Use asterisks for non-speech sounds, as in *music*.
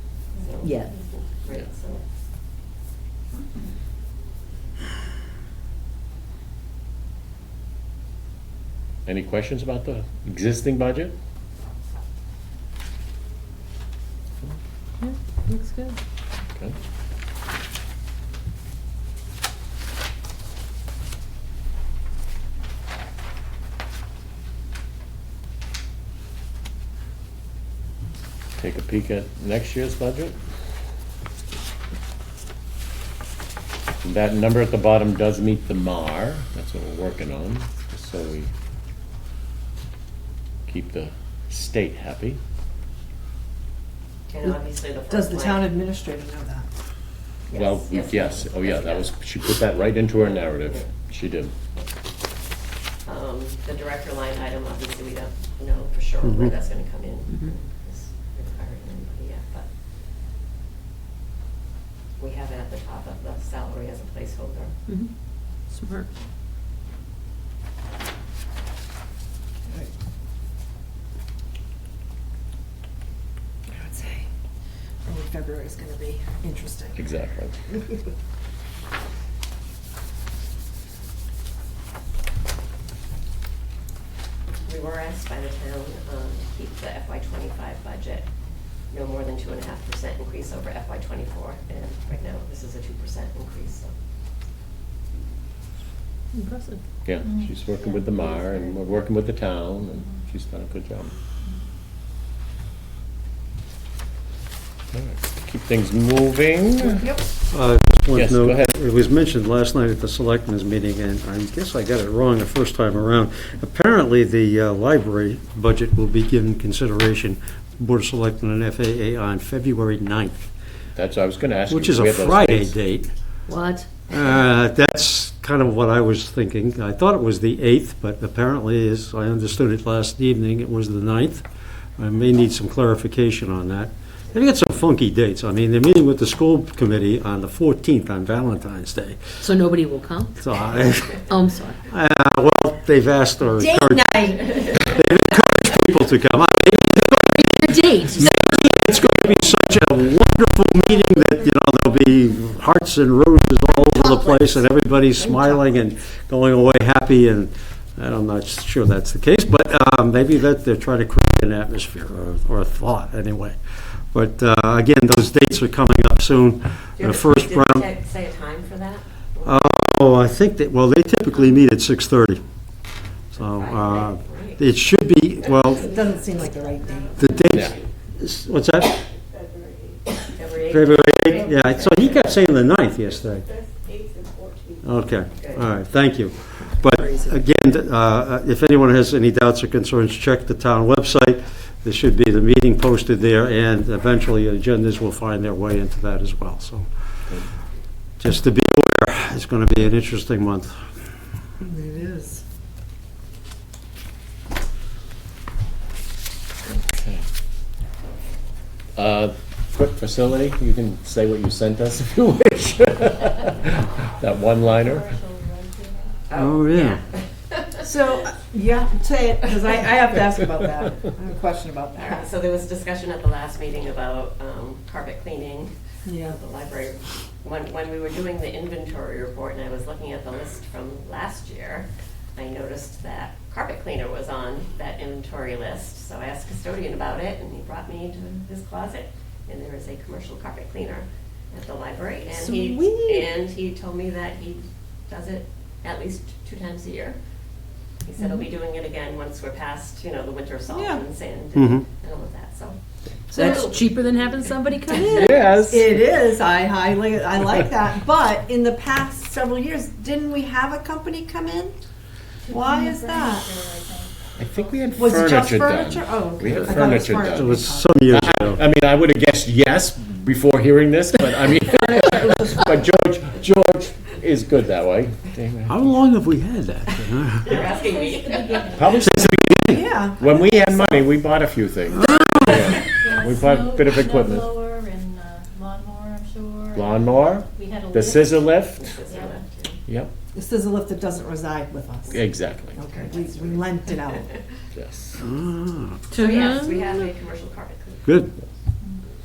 Yeah. Right, so. Any questions about the existing budget? Yeah, looks good. Okay. Take a peek at next year's budget. That number at the bottom does meet the MAR, that's what we're working on, just so we keep the state happy. And obviously the front Does the town line- administrator know that? Well, Yes. yes, oh yeah, that was, she put that right into her narrative, she did. Um, the director line item, obviously, we don't know for sure Mm-hmm. where Mhm. that's gonna come in. Mhm. It's requiring anybody yet, but we have it at the top of the salary as a placeholder. Smart. I would say. Early February is gonna be interesting. Exactly. We were asked by the town, um, to keep the FY twenty-five budget no more than two and a half percent increase over FY twenty-four, and right now, this is a two percent increase, so. Impressive. Yeah, she's working with the mayor and we're working with the town and she's done a good job. All right, Keep things moving. Yep. Uh, Just one Yes, go note, ahead. it was mentioned last night at the selectmen's meeting, and I guess I got it wrong the first time around. Apparently, the uh, library budget will be given consideration, Board of Selectmen and FAA on February 9th, That's, what I was gonna ask you. which is we a have those Friday dates. date. What? Uh, That's kind of what I was thinking. I thought it was the 8th, but apparently, as I understood it last evening, it was the 9th. I may need some clarification on that. They've got some funky dates. I mean, they're meeting with the school committee on the 14th on Valentine's Day. So nobody will come? So I, *laughs* Oh, I'm sorry. well, they've asked or encouraged people to come. I- A date. It's going to be such a wonderful meeting that, you know, there'll be hearts and roses all over the place and everybody's smiling and going away happy and, and I'm not sure that's the case, but um, maybe that they're trying to create an atmosphere or, or a thought anyway. But uh, again, those dates are coming up soon. The first Did we round, ta- say a time for that? oh, I think that, well, they typically meet at 6:30. So uh, Friday, right. it should be, well, It doesn't seem like the right date. The Yeah. date, is- what's that? February eighth? February 8th? Yeah, so he kept saying the 9th yesterday. Okay, all right, thank you. But again, th- uh, uh, if anyone has any doubts or concerns, check the town website. There should be the meeting posted there, and eventually agendas will find their way into that as well, so. Just to be aware, it's going to be an interesting month. It is. Uh, Quick facility, you can say what you sent us if you wish. *laughs* That one-liner. Oh, yeah. So, uh, yeah, say it, because I, I have to ask about that. I have a question about that. Uh, So there was discussion at the last meeting about um, carpet cleaning Yeah. of the library. When, when we were doing the inventory report and I was looking at the list from last year, I noticed that carpet cleaner was on that inventory list. So I asked custodian about it and he brought me to his closet and there is a commercial carpet cleaner at the library. And he, Sweet. and he told me that he does it at least two times a year. He said he'll be doing it again once we're past, you know, the winter salt Mm-hmm. Yeah. and sand Mhm. and and all of that, so. So that's cheaper than having somebody come in. Yes. It is, I highly, I like that, but in the past several years, didn't we have a company come in? Why is that? I think we had Was it furniture just done. furniture? Oh, We okay. had I thought it was furniture furniture. It done. was some years ago. I mean, I would have guessed yes before hearing this, but I mean, *laughs* but George, George is good that way. How long have we had that? You're asking me. Probably since the beginning. Yeah, When we had money, we bought a few *laughs* things. Yeah. We bought a bit of equipment. Blower and uh, lawnmower, I'm sure. Lawnmower, We had a the lift. scissor lift. Yeah. Yep, this is a lift that doesn't reside with us. exactly. Okay, we we lent it out. Yes. So yes, we have a commercial carpet cleaner. Good,